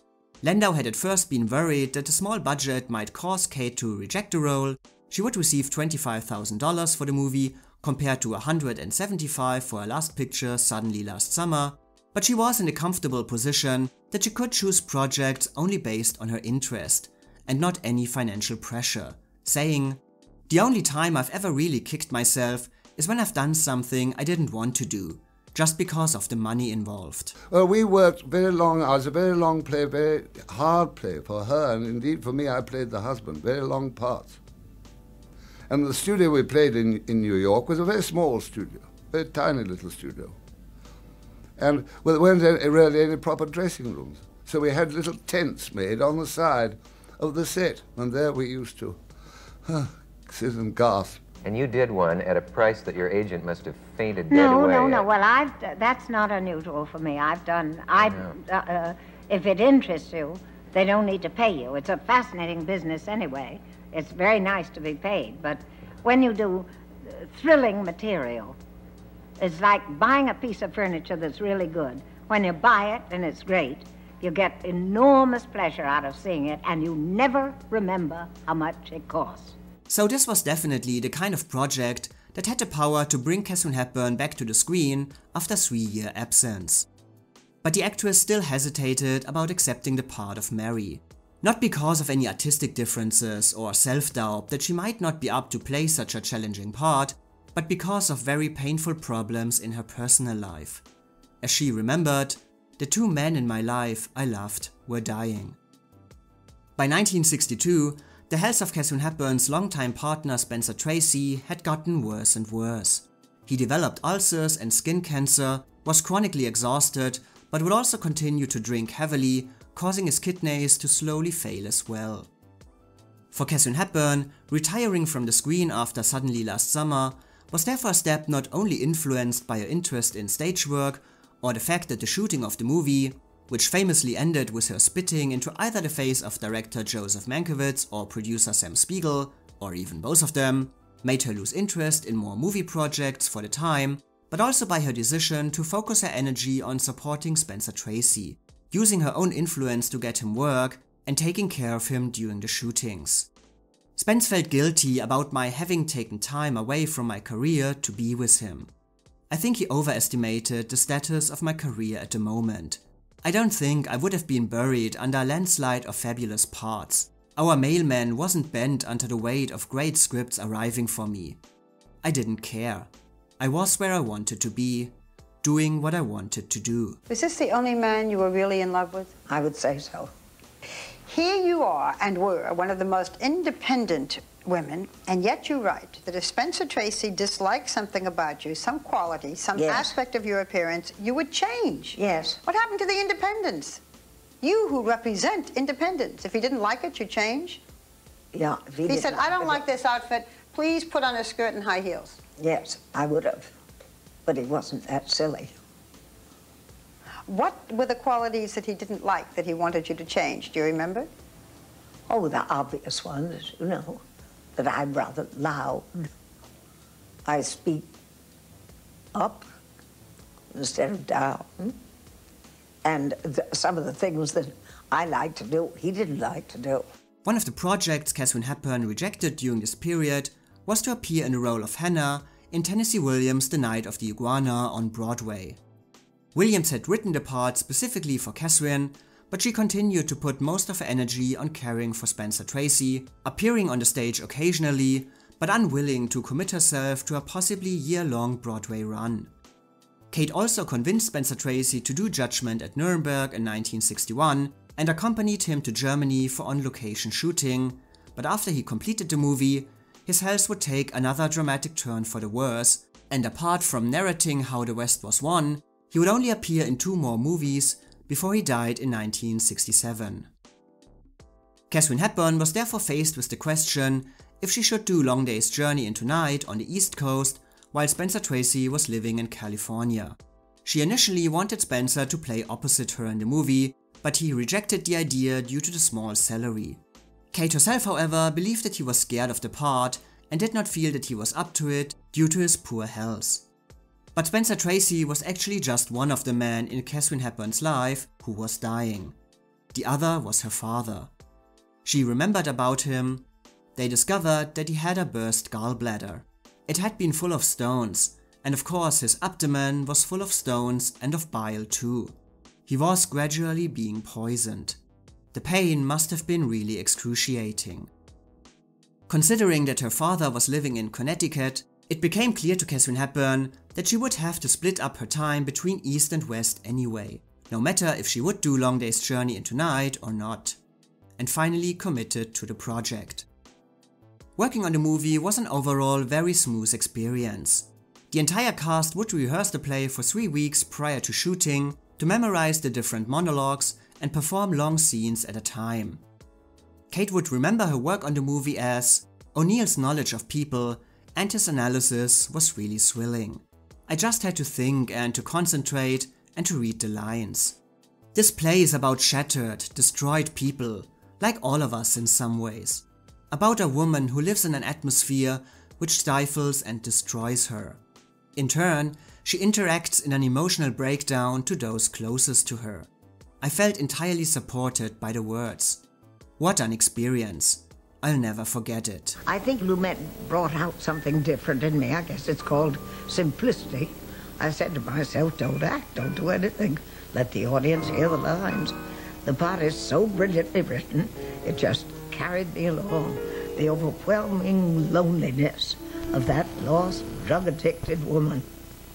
Landau had at first been worried that the small budget might cause Kate to reject the role, she would receive $25,000 for the movie compared to $175 for her last picture suddenly last summer, but she was in a comfortable position that she could choose projects only based on her interest and not any financial pressure, saying, The only time I've ever really kicked myself is when I've done something I didn't want to do, just because of the money involved. Well, we worked very long hours, a very long play, very hard play for her, and indeed for me, I played the husband, very long parts. And the studio we played in, in New York was a very small studio, very tiny little studio. And well, there weren't any, really any proper dressing rooms. So we had little tents made on the side of the set, and there we used to huh, sit and gasp. And you did one at a price that your agent must have fainted dead no, away. No, no, no. no. Well, I've that's not unusual for me. I've done. I, uh, uh, if it interests you, they don't need to pay you. It's a fascinating business anyway. It's very nice to be paid, but when you do uh, thrilling material, it's like buying a piece of furniture that's really good. When you buy it and it's great, you get enormous pleasure out of seeing it, and you never remember how much it costs. So this was definitely the kind of project that had the power to bring Katharine Hepburn back to the screen after three year absence. But the actress still hesitated about accepting the part of Mary. Not because of any artistic differences or self-doubt that she might not be up to play such a challenging part, but because of very painful problems in her personal life. As she remembered, the two men in my life I loved were dying. By 1962, the health of Katharine Hepburn's longtime partner Spencer Tracy had gotten worse and worse. He developed ulcers and skin cancer, was chronically exhausted, but would also continue to drink heavily, causing his kidneys to slowly fail as well. For Katharine Hepburn, retiring from the screen after Suddenly Last Summer was therefore a step not only influenced by her interest in stage work or the fact that the shooting of the movie which famously ended with her spitting into either the face of director Joseph Mankiewicz or producer Sam Spiegel, or even both of them, made her lose interest in more movie projects for the time, but also by her decision to focus her energy on supporting Spencer Tracy, using her own influence to get him work and taking care of him during the shootings. Spence felt guilty about my having taken time away from my career to be with him. I think he overestimated the status of my career at the moment, I don't think I would have been buried under a landslide of fabulous parts. Our mailman wasn't bent under the weight of great scripts arriving for me. I didn't care. I was where I wanted to be, doing what I wanted to do. Was this the only man you were really in love with? I would say so. Here you are and were one of the most independent women, and yet you write that if Spencer Tracy disliked something about you, some quality, some Yes. aspect of your appearance, you would change. Yes. What happened to the independence? You who represent independence. If he didn't like it, you change. Yeah. If He didn't said, I don't like this outfit. Please put on a skirt and high heels. Yes, I would have. But he wasn't that silly. What were the qualities that he didn't like that he wanted you to change? Do you remember? Oh, the obvious ones, you know, that I'm rather loud. I speak up instead of down. And th- some of the things that I like to do, he didn't like to do. One of the projects Katharine Hepburn rejected during this period was to appear in the role of Hannah in Tennessee Williams' The Night of the Iguana on Broadway. Williams had written the part specifically for Katharine, but she continued to put most of her energy on caring for Spencer Tracy, appearing on the stage occasionally, but unwilling to commit herself to a possibly year-long Broadway run. Kate also convinced Spencer Tracy to do Judgment at Nuremberg in 1961 and accompanied him to Germany for on-location shooting, but after he completed the movie, his health would take another dramatic turn for the worse, and apart from narrating how the West was won, he would only appear in two more movies before he died in 1967. Katharine Hepburn was therefore faced with the question if she should do Long Day's Journey into Night on the East Coast while Spencer Tracy was living in California. She initially wanted Spencer to play opposite her in the movie, but he rejected the idea due to the small salary. Kate herself, however, believed that he was scared of the part and did not feel that he was up to it due to his poor health. But Spencer Tracy was actually just one of the men in Katharine Hepburn's life who was dying. The other was her father. She remembered about him. They discovered that he had a burst gallbladder. It had been full of stones, and of course his abdomen was full of stones and of bile too. He was gradually being poisoned. The pain must have been really excruciating. Considering that her father was living in Connecticut, it became clear to Katharine Hepburn that she would have to split up her time between East and West anyway, no matter if she would do Long Day's Journey into Night or not, and finally committed to the project. Working on the movie was an overall very smooth experience. The entire cast would rehearse the play for three weeks prior to shooting to memorize the different monologues and perform long scenes at a time. Kate would remember her work on the movie as O'Neill's knowledge of people and his analysis was really thrilling. I just had to think and to concentrate and to read the lines. This play is about shattered, destroyed people, like all of us in some ways. About a woman who lives in an atmosphere which stifles and destroys her. In turn, she interacts in an emotional breakdown to those closest to her. I felt entirely supported by the words. What an experience. I'll never forget it. I think Lumet brought out something different in me. I guess it's called simplicity. I said to myself, don't act, don't do anything. Let the audience hear the lines. The part is so brilliantly written, it just carried me along. The overwhelming loneliness of that lost, drug addicted woman.